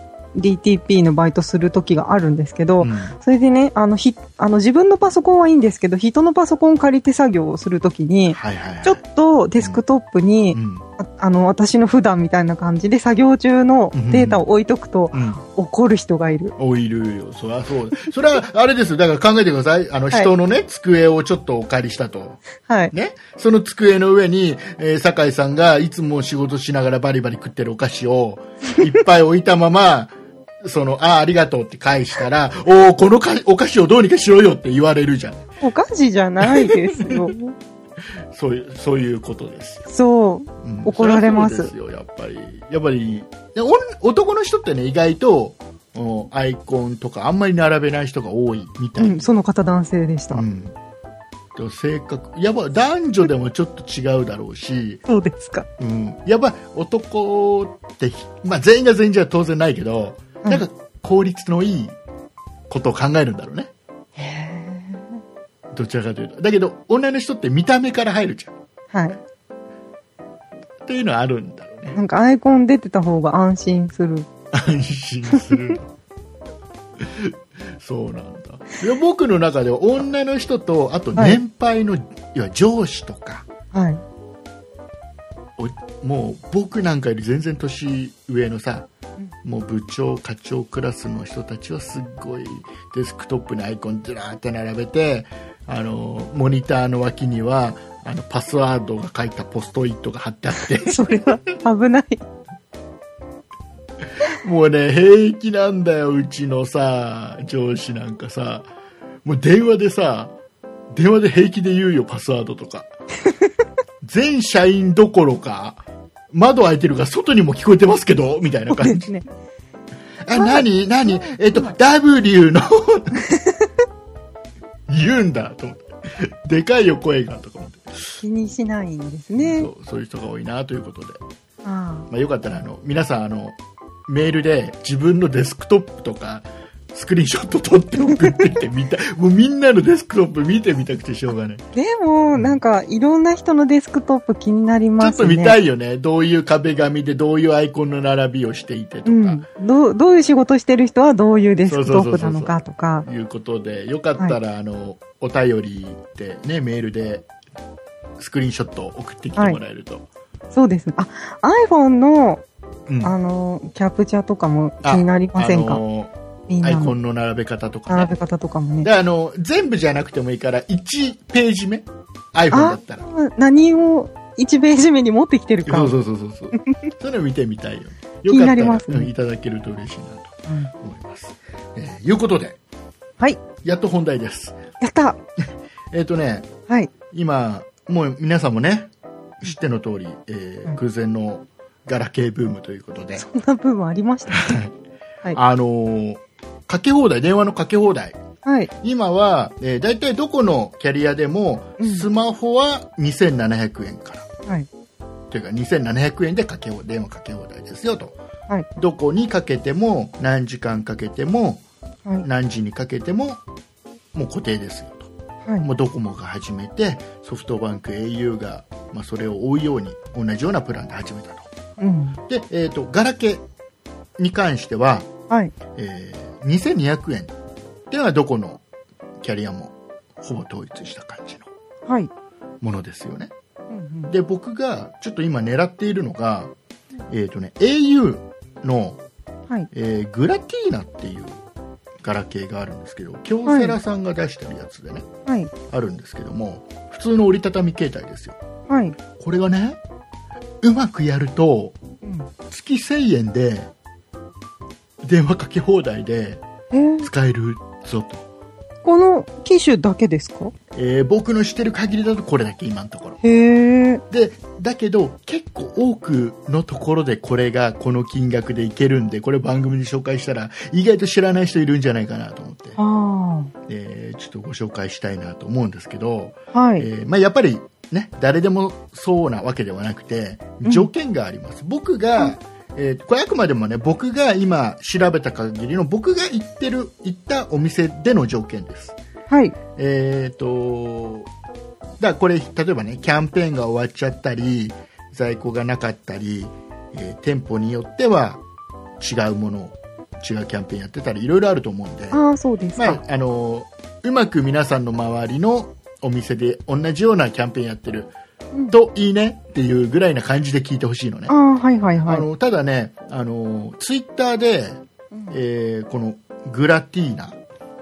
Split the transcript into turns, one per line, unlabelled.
DTP のバイトする時があるんですけど、
うん
それでね、あの、ひ、あの、自分のパソコンはいいんですけど、人のパソコン借りて作業をするときに、
はいはいはい
ちょっとデスクトップに、
うん
ああの、私の普段みたいな感じで作業中のデータを置いとくと
うん
怒る人がいる。
おいるよそりゃそうだそれはあれですよだから考えてくださいあの
はい
人のね、机をちょっとお借りしたと
はい。
ね、その机の上に、えー酒井さんがいつも仕事しながらバリバリ食ってるお菓子 をいっぱい置いたまま、その、ああ、ありがとうって返したら、おお、このかお菓子をどうにかしろよって言われるじゃん。
お菓子じゃないですよ。
そういう、そういうことですよ。
そう。
うん
怒られます
そりゃそうですよ、やっぱり。やっぱり、でおん男の人ってね、意外と、おアイコンとかあんまり並べない人が多いみた
う
い。
ん、その方男性でした。
うん。でも性格、やっぱ男女でもちょっと違うだろうし、
そうですか。
うん、やっぱ男ってひ、まあ、全員が全員じゃ当然ないけど、
うん
なんか効率のいいことを考えるんだろうねどちらかというとだけど女の人って見た目から入るじゃん
はい。
っていうのはあるんだろうね
なんかアイコン出てた方が安心する。
安心する そうなんだいや僕の中では女の人とあと
はい
年配の、いや上司とか
はい。
おもう僕なんかより全然年上のさ、もう部長課長クラスの人たちはすっごいデスクトップにアイコンずらーって並べてあのモニターの脇にはあのパスワードが書いたポストイットが貼ってあって
それは危ない。
もうね平気なんだようちのさ上司なんかさもう電話でさ電話で平気で言うよパスワードとか全社員どころか窓開いてるから外にも聞こえてますけどみたい
そ
な
う
感
で
じ
すね。
え、なになにえっと、W の、言うんだと思って。でかいよ、声が、とか思って。
気にしないんですね
そ。う、そういう人が多いな、ということで。
あ
まあ、よかったらあの皆さんあのメールで自分のデスクトップとかスクリーンショット撮って送ってきてみた もうみんなのデスクトップ見てみたくてしょうがない
でも、なんか、いろんな人のデスクトップ気になり
ちょ
ま
っ
す
と
ね。
見た
い
いよねどういう壁紙でどういうアイコンの並びをしていてとか、
うん。どう、どういう仕事してる人はどういうデスクトップなのかとか。
いうことでよかったら、あのお便りで、ね、メールでスクリーンショットを送ってきてもらえると、
そうですね。あ、iPhone の、
うん
あの、キャプチャーとかも気になりません
あ
か
の
みん
アイ
な
コ
の
ンの並べ方とか、ね
並べ方とかも
で
ね。
あの全部じゃなくてもいいから1ページ目 iPhone だったら
何を1ページ目に持ってきてるか。
そう
う
そうそうそう そうそういうの見てみたいよねよ
気
かっ
に
た
な
ら
りますね
うんいただけると嬉しいなと
ん
思います、えーいうことで
はい。
やっと本題です
やった
えっ、とね
はい。
今もう皆さんもね知っての通り、えー
うん
空前のガラケーブームということで、
こんな部分ありましたね。 はい
あのーかけ放題電話のかけ放題
はい。
今は、えー、大体どこのキャリアでも
うん
スマホは2700円から、
はい。
というか2700円でかけ放電話かけ放題ですよと
はい。
どこにかけても何時間かけても
はい。
何時にかけてももう固定ですよ
は
と
い。
もうドコモが始めてソフトバンク au が、まあ、それを追うように同じようなプランで始めたと
うん。
で、えー、とガラケーに関しては、
はい。
えー2200円っていうのはどこのキャリアもほぼ統一した感じの
はい。
ものですよね
うんうん
で僕がちょっと今狙っているのが、えーとね、au の、
はい。
えーグラティーナっていうガラケーがあるんですけど京セラさんが出してるやつでね、
はい。
あるんですけども普通の折りたたみ携帯ですよ
はい。
これがねうまくやると
うん
月1000円で電話かけ放題で
えー
使えるぞと、
この機種だけですか
えー僕の知ってる限りだとこれだけ今のところ
へえ。
でだけど結構多くのところでこれがこの金額でいけるんでこれ番組で紹介したら意外と知らない人いるんじゃないかなと思って、
あ
えーちょっとご紹介したいなと思うんですけど、
あ。は
え
い。
ーまあ、やっぱりね誰でもそうなわけではなくて条件があります、僕が、えーこれあくまでもね僕が今調べた限りの僕が行ってる行ったお店での条件です
はい。
えー、とだからこれ例えばねキャンペーンが終わっちゃったり在庫がなかったり、えー店舗によっては違うものを違うキャンペーンやってたりいろいろあると思うんで
ああ、そうです
ま
か
あ。あのうまく皆さんの周りのお店で同じようなキャンペーンやってる
うん
といいねっていうぐらいな感じで聞いてほしいのね。
ああ、はいはいは
あ
い。
のただねあのツイッターで、
うん
えーこのグラティーナ